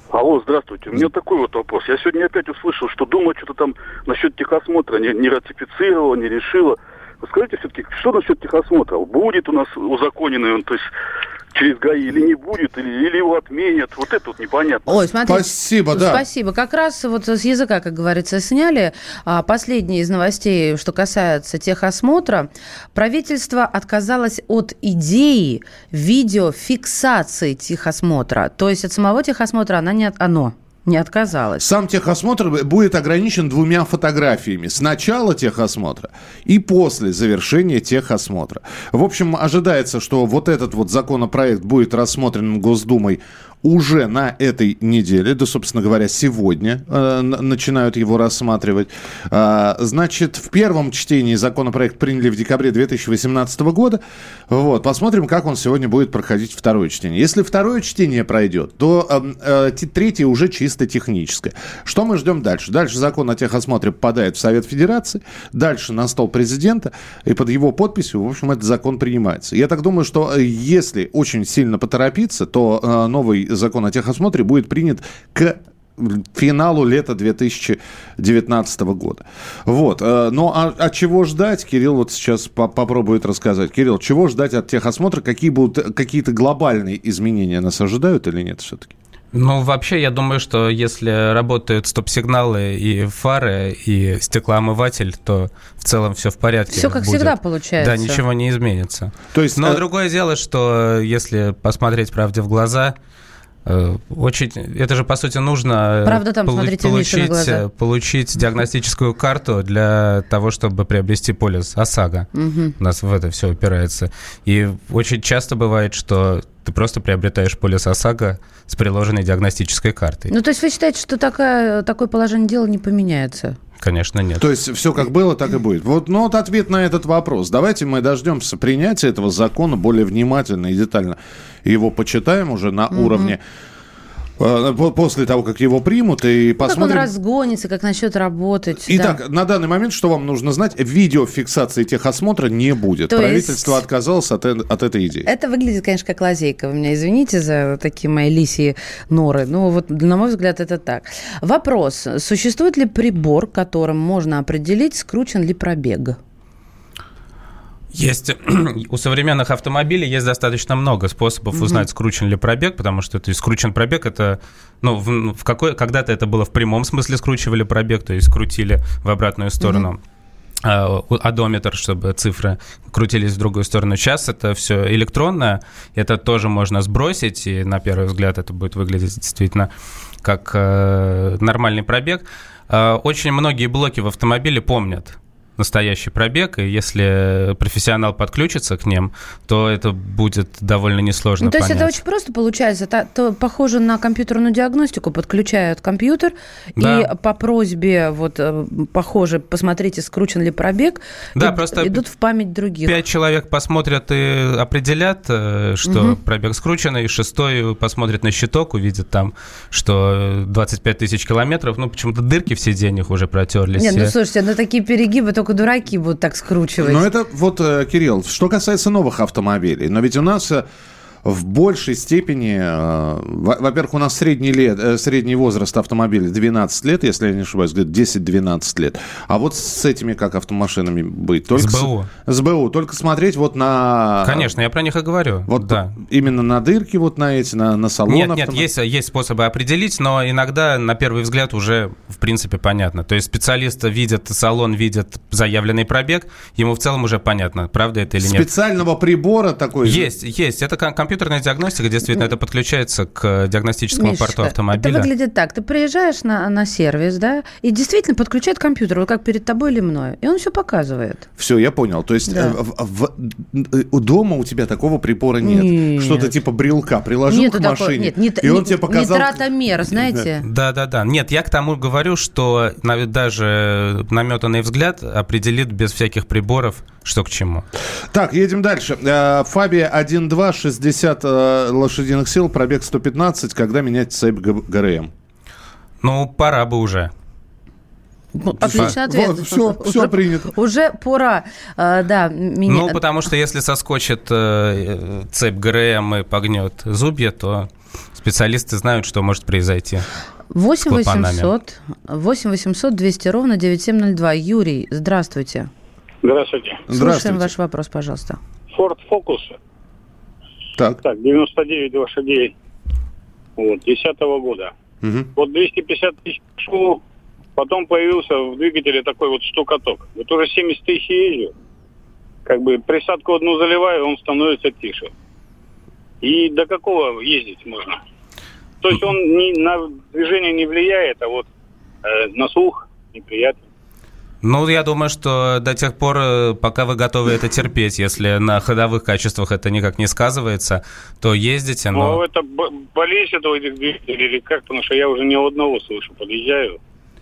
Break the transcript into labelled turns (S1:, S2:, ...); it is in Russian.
S1: Алло,
S2: здравствуйте. У меня такой вот вопрос. Я сегодня опять услышал, что Дума что-то там насчет техосмотра не, не ратифицировала, не решила. Скажите все-таки, что насчет техосмотра? Будет у нас узаконенный он, то есть через ГАИ или не будет, или, или его отменят. Вот это вот непонятно.
S3: Ой, смотрите.
S4: Спасибо, да.
S3: Спасибо. Как раз вот с языка, как говорится, сняли. А, последние из новостей, что касается техосмотра. Правительство отказалось от идеи видеофиксации техосмотра. То есть от самого техосмотра она не, оно не отказалась.
S4: Сам техосмотр будет ограничен двумя фотографиями. Сначала техосмотра и после завершения техосмотра. В общем, ожидается, что вот этот вот законопроект будет рассмотрен Госдумой уже на этой неделе, да, собственно говоря, сегодня э, начинают его рассматривать. Э, значит, в первом чтении законопроект приняли в декабре 2018 года. Вот, посмотрим, как он сегодня будет проходить второе чтение. Если второе чтение пройдет, то э, э, третье уже чисто техническое. Что мы ждем дальше? Дальше закон о техосмотре попадает в Совет Федерации, дальше на стол президента, и под его подписью, в общем, этот закон принимается. Я так думаю, что э, если очень сильно поторопиться, то э, новый закон о техосмотре будет принят к финалу лета 2019 года. Вот. Э, ну, а, а чего ждать? Кирилл вот сейчас по попробует рассказать. Кирилл, чего ждать от техосмотра? Какие будут какие-то глобальные изменения нас ожидают или нет все-таки?
S5: Ну, вообще, я думаю, что если работают стоп-сигналы и фары, и стеклоомыватель, то в целом все в порядке.
S3: Все как будет. всегда получается.
S5: Да, ничего не изменится.
S4: То есть,
S5: Но а... другое дело, что если посмотреть правде в глаза, очень, это же, по сути, нужно
S3: э, Правда, там,
S5: полу-
S3: смотрите,
S5: получить, э, получить диагностическую карту для того, чтобы приобрести полис ОСАГО. Угу. У нас в это все упирается. И очень часто бывает, что ты просто приобретаешь полис ОСАГО с приложенной диагностической картой.
S3: Ну, то есть вы считаете, что такое, такое положение дела не поменяется?
S5: Конечно, нет.
S4: То есть все как было, так и будет. Вот, ну вот ответ на этот вопрос. Давайте мы дождемся принятия этого закона более внимательно и детально. Его почитаем уже на mm-hmm. уровне после того, как его примут, и посмотрим... Ну,
S3: как он разгонится, как начнет работать.
S4: Итак, да. на данный момент, что вам нужно знать, видеофиксации техосмотра не будет. То Правительство есть... отказалось от, от этой идеи.
S3: Это выглядит, конечно, как лазейка. Вы меня извините за такие мои лисьи норы. Ну, вот, на мой взгляд, это так. Вопрос. Существует ли прибор, которым можно определить, скручен ли пробег?
S5: Есть у современных автомобилей есть достаточно много способов mm-hmm. узнать, скручен ли пробег, потому что то есть, скручен пробег это ну в, ну, в какой когда-то это было в прямом смысле скручивали пробег, то есть скрутили в обратную сторону. Mm-hmm. одометр, чтобы цифры крутились в другую сторону. Сейчас это все электронное, это тоже можно сбросить, и на первый взгляд это будет выглядеть действительно как э, нормальный пробег. Э, очень многие блоки в автомобиле помнят настоящий пробег, и если профессионал подключится к ним, то это будет довольно несложно ну,
S3: То
S5: есть
S3: это очень просто получается, то, то похоже на компьютерную диагностику, подключают компьютер, да. и по просьбе, вот, э, похоже, посмотрите, скручен ли пробег,
S5: да,
S3: и,
S5: просто
S3: идут в память других.
S5: Пять человек посмотрят и определят, э, что угу. пробег скручен, и шестой посмотрит на щиток, увидит там, что 25 тысяч километров, ну, почему-то дырки в сиденьях уже протерлись.
S3: Нет, ну, слушайте, ну, такие перегибы только только дураки будут так скручивать.
S4: Ну, это вот, э, Кирилл, что касается новых автомобилей. Но ведь у нас э, в большей степени, э, во-первых, у нас средний, лет, э, средний возраст автомобиля 12 лет, если я не ошибаюсь, где-то 10-12 лет. А вот с этими как автомашинами быть? Только
S5: с БУ.
S4: С, с БУ. Только смотреть вот на...
S5: Конечно, я про них и говорю.
S4: Вот да. именно на дырки вот на эти, на, на салон
S5: Нет, автомат... нет, есть, есть способы определить, но иногда на первый взгляд уже в принципе понятно. То есть специалист видит салон, видит заявленный пробег, ему в целом уже понятно, правда это или
S4: нет. Специального прибора такой
S5: Есть, же? есть. Это компьютерная диагностика, действительно, это подключается к диагностическому Миш, порту автомобиля.
S3: Это выглядит так. Ты приезжаешь на, на сервис, да, и действительно подключает компьютер, вот как перед тобой или мной, и он все показывает.
S4: Все, я понял. То есть да. Э, в, в, в, дома у тебя такого прибора нет. нет. Что-то типа брелка приложил Нету к машине, такой, нет, не, и он не, тебе показал...
S3: Не тратомер, знаете?
S5: Да-да-да. Нет, я к тому говорю, что даже наметанный взгляд определит без всяких приборов, что к чему.
S4: Так, едем дальше. Э, Фабия 1.2, 60 э, лошадиных сил, пробег 115. Когда менять цепь ГРМ?
S5: Ну, пора бы уже.
S3: Ну, отличный ответ.
S4: Вот, все, все принято.
S3: Уже пора, э, да.
S5: Меня... Ну, потому что если соскочит цепь ГРМ и погнет зубья, то специалисты знают, что может произойти.
S3: 8 800, 8 800 200 ровно 9702. Юрий, здравствуйте.
S1: Здравствуйте.
S3: Слушаем ваш вопрос, пожалуйста.
S1: Ford Focus. Так. Так, 99 лошадей. Вот, 10 -го года. Угу. Вот 250 тысяч шел, потом появился в двигателе такой вот штукаток. Вот уже 70 тысяч езжу. Как бы присадку одну заливаю, он становится тише. И до какого ездить можно? То есть он не, на движение не влияет, а вот э, на слух неприятно.
S5: Ну, я думаю, что до тех пор, э, пока вы готовы это терпеть, если на ходовых качествах это никак не сказывается, то ездите, но...
S1: Ну, это болезнь этого этих двигателей или как? Потому что я уже ни одного слышу, подъезжаю.